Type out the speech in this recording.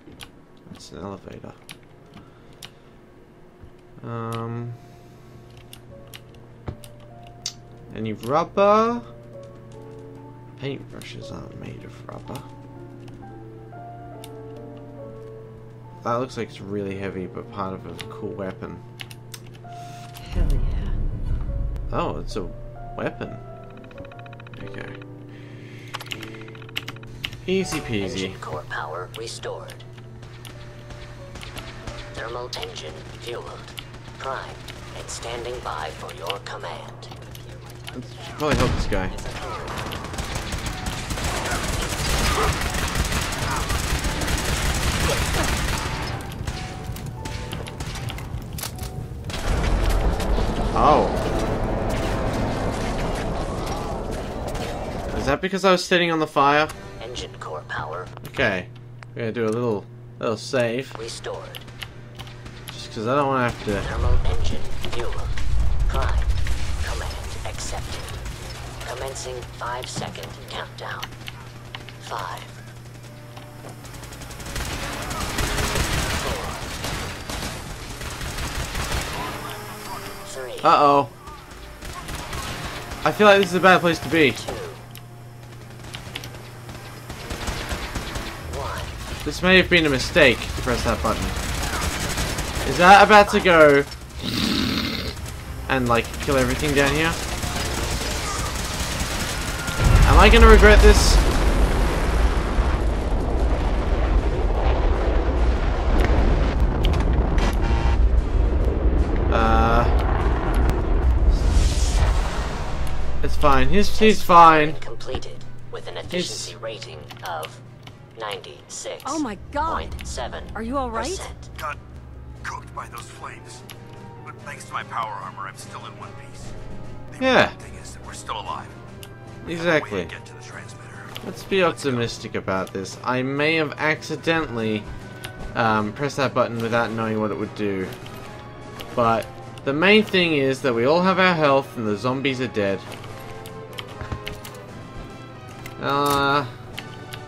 That's an elevator. Um. Any rubber? Paintbrushes aren't made of rubber. That looks like it's really heavy, but part of a cool weapon. Hell yeah. Oh, it's a weapon. Okay. Easy peasy. Engine core power restored. Thermal engine fueled. Prime and standing by for your command. Let's probably help this guy. Oh. Is that because I was sitting on the fire? Engine core power Okay. We're gonna do a little little save. restored. Just because I don't want to have to... Thermal engine fueled. Prime command accepted. Commencing five second countdown. Five. Four. Three. Uh-oh. I feel like this is a bad place to be. Two. This may have been a mistake to press that button. Is that about to go and like kill everything down here? Am I gonna regret this? Uh, it's fine. He's he's fine. Completed with an efficiency rating of 96. Oh my god. Seven. Are you alright? Got cooked by those flames. But thanks to my power armor, I'm still in one piece. The Yeah. important thing is that we're still alive. We have a Exactly. way to get to the transmitter. Let's be optimistic about this. I may have accidentally um, pressed that button without knowing what it would do. But the main thing is that we all have our health and the zombies are dead. Uh,